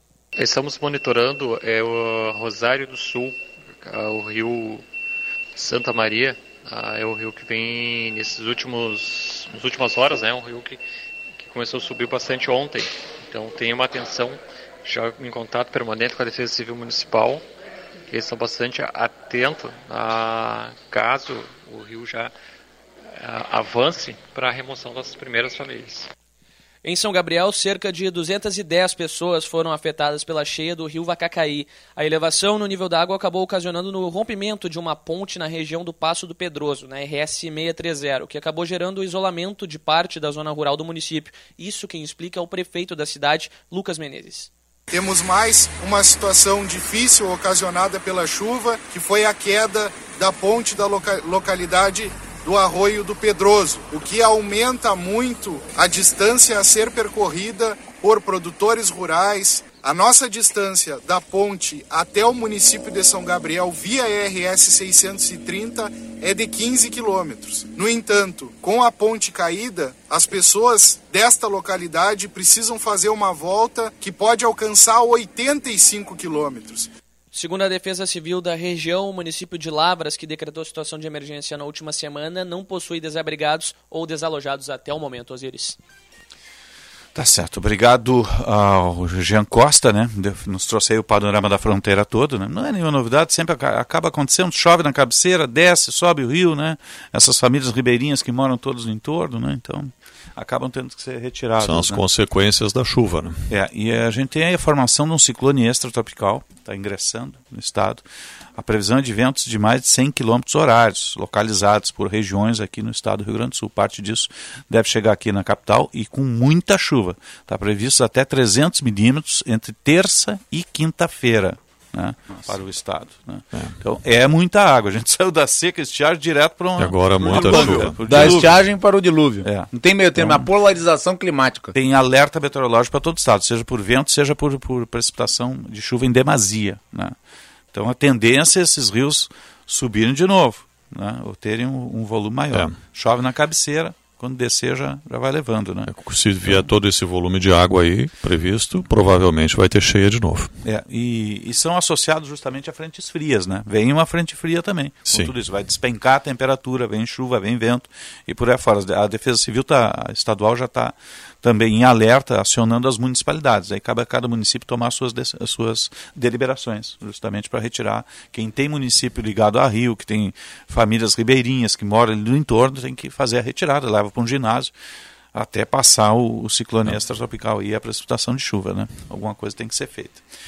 Estamos monitorando é, o Rosário do Sul, o rio Santa Maria ah, é o rio que vem nesses últimos, nas últimas horas, né? Um rio que, que começou a subir bastante ontem. Então tem uma atenção já em contato permanente com a Defesa Civil Municipal que eles estão bastante atentos a caso o rio já a, avance para a remoção das primeiras famílias. Em São Gabriel, cerca de 210 pessoas foram afetadas pela cheia do rio Vacacaí. A elevação no nível da água acabou ocasionando no rompimento de uma ponte na região do Passo do Pedroso, na RS 630, que acabou gerando o isolamento de parte da zona rural do município. Isso quem explica é o prefeito da cidade, Lucas Menezes. Temos mais uma situação difícil ocasionada pela chuva, que foi a queda da ponte da loca localidade do Arroio do Pedroso, o que aumenta muito a distância a ser percorrida por produtores rurais. A nossa distância da ponte até o município de São Gabriel via RS 630 é de 15 quilômetros. No entanto, com a ponte caída, as pessoas desta localidade precisam fazer uma volta que pode alcançar 85 quilômetros. Segundo a Defesa Civil da região, o município de Lavras, que decretou situação de emergência na última semana, não possui desabrigados ou desalojados até o momento, Osiris. Tá certo. Obrigado ao Jean Costa, né? Nos trouxe aí o panorama da fronteira todo, né? Não é nenhuma novidade, sempre acaba acontecendo, chove na cabeceira, desce, sobe o rio, né? Essas famílias ribeirinhas que moram todos no entorno, né? Então, acabam tendo que ser retirados. São as né? consequências da chuva, né? É, e a gente tem a formação de um ciclone extratropical, está ingressando no estado. A previsão é de ventos de mais de 100 km horários, localizados por regiões aqui no estado do Rio Grande do Sul. Parte disso deve chegar aqui na capital e com muita chuva. Está previsto até 300 milímetros entre terça e quinta-feira né, para o estado. Né? É. Então é muita água. A gente saiu da seca, estiagem direto para um. E agora muita chuva. Da estiagem para o dilúvio. É. Não tem meio termo, então, a polarização climática. Tem alerta meteorológico para todo o estado, seja por vento, seja por, por precipitação de chuva em demasia. Né? Então a tendência é esses rios subirem de novo, né? ou terem um, um volume maior. É. Chove na cabeceira, quando descer já, já vai levando, né? É, se vier todo esse volume de água aí previsto, provavelmente vai ter cheia de novo. É, e, e são associados justamente a frentes frias, né? Vem uma frente fria também. Sim. tudo isso vai despencar a temperatura, vem chuva, vem vento e por aí fora. A Defesa Civil tá, a estadual já está também em alerta, acionando as municipalidades. Aí cabe a cada município tomar as suas, as suas deliberações, justamente para retirar. Quem tem município ligado a rio, que tem famílias ribeirinhas que moram ali no entorno, tem que fazer a retirada, leva para um ginásio até passar o, o ciclone Não. extratropical e a precipitação de chuva, né? Alguma coisa tem que ser feita.